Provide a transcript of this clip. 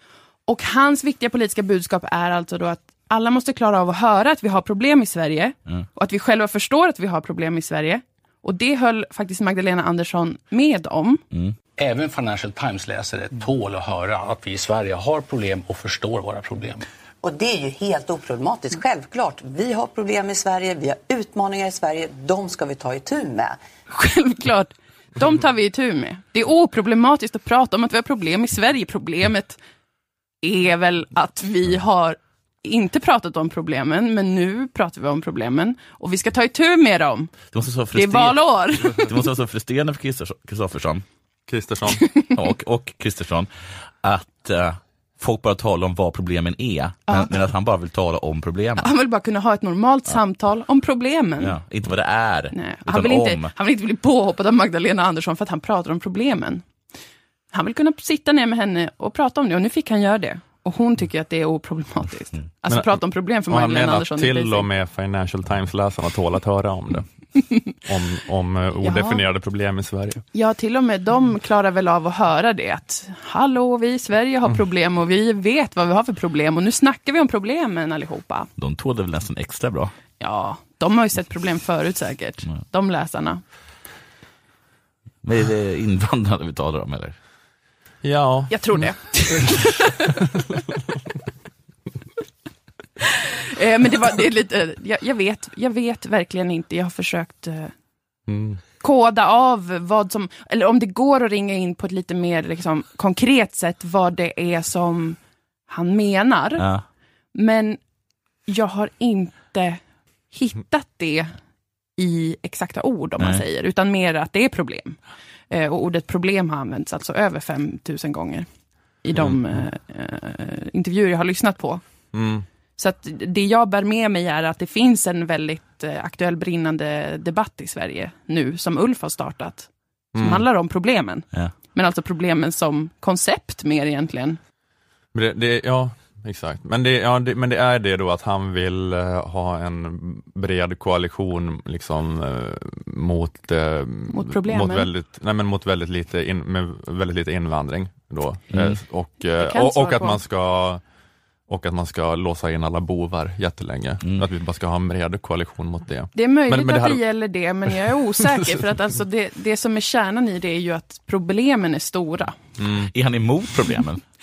Och hans viktiga politiska budskap är alltså då att alla måste klara av att höra att vi har problem i Sverige och att vi själva förstår att vi har problem i Sverige. Och det höll faktiskt Magdalena Andersson med om. Även Financial Times-läsare tål att höra att vi i Sverige har problem och förstår våra problem. Och det är ju helt oproblematiskt. Självklart, vi har problem i Sverige, vi har utmaningar i Sverige, de ska vi ta itu med. Självklart, de tar vi itu med. Det är oproblematiskt att prata om att vi har problem i Sverige. Problemet är väl att vi har inte pratat om problemen, men nu pratar vi om problemen. Och vi ska ta itu med dem. Det måste vara så Det är frustrerande, valår. det måste vara så frustrerande för Kristoffersson Kristersson. och, och Kristersson att eh, folk bara talar om vad problemen är, men, men att han bara vill tala om problemen. Han vill bara kunna ha ett normalt samtal om problemen. Ja, inte vad det är, Nej, utan han, vill om. inte, han vill inte bli påhoppad av Magdalena Andersson för att han pratar om problemen. Han vill kunna sitta ner med henne och prata om det och nu fick han göra det. Och hon tycker att det är oproblematiskt. Alltså Men- prata om problem för Och han Magdalena menar Andersson. är till basic. och med Financial Times-läsarna tål att höra om det. om om eh, odefinierade problem i Sverige. Ja, till och med de klarar väl av att höra det. Att hallå, vi i Sverige Mm. har problem och vi vet vad vi har för problem och nu snackar vi om problemen allihopa. De tål det väl nästan extra bra. Ja, de har ju sett problem förut säkert. De läsarna. Men är det invandrare vi talar om eller? Ja, Jag tror det. Eh, Men det var det är lite, jag, jag, vet, jag vet verkligen inte. Jag har försökt eh, Mm. koda av vad som, eller om det går att ringa in på ett lite mer liksom, konkret sätt vad det är som han menar. Ja. Men jag har inte hittat det i exakta ord, om man Nej. säger, utan mer att det är problem. Eh, och ordet problem har använts alltså över 5000 gånger i de eh, eh, intervjuer jag har lyssnat på. Mm. Så att det jag bär med mig är att det finns en väldigt eh, aktuell brinnande debatt i Sverige nu, som Ulf har startat, som handlar om problemen. Ja. Men alltså problemen som koncept mer egentligen. Det, det, ja, exakt. Men det, ja, det, men det är det då att han vill eh, ha en bred koalition liksom, eh, mot, Mot problemen. Mot väldigt, nej, men mot väldigt lite, in, med väldigt lite invandring. Då. Mm. Och, och, och att man ska och att man ska låsa in alla bovar jättelänge. Mm. Att vi bara ska ha en bred koalition mot det. Det är möjligt Men- men det att här- det gäller det, men jag är osäker. för att alltså det, det som är kärnan i det är ju att problemen är stora. Är han emot problemen?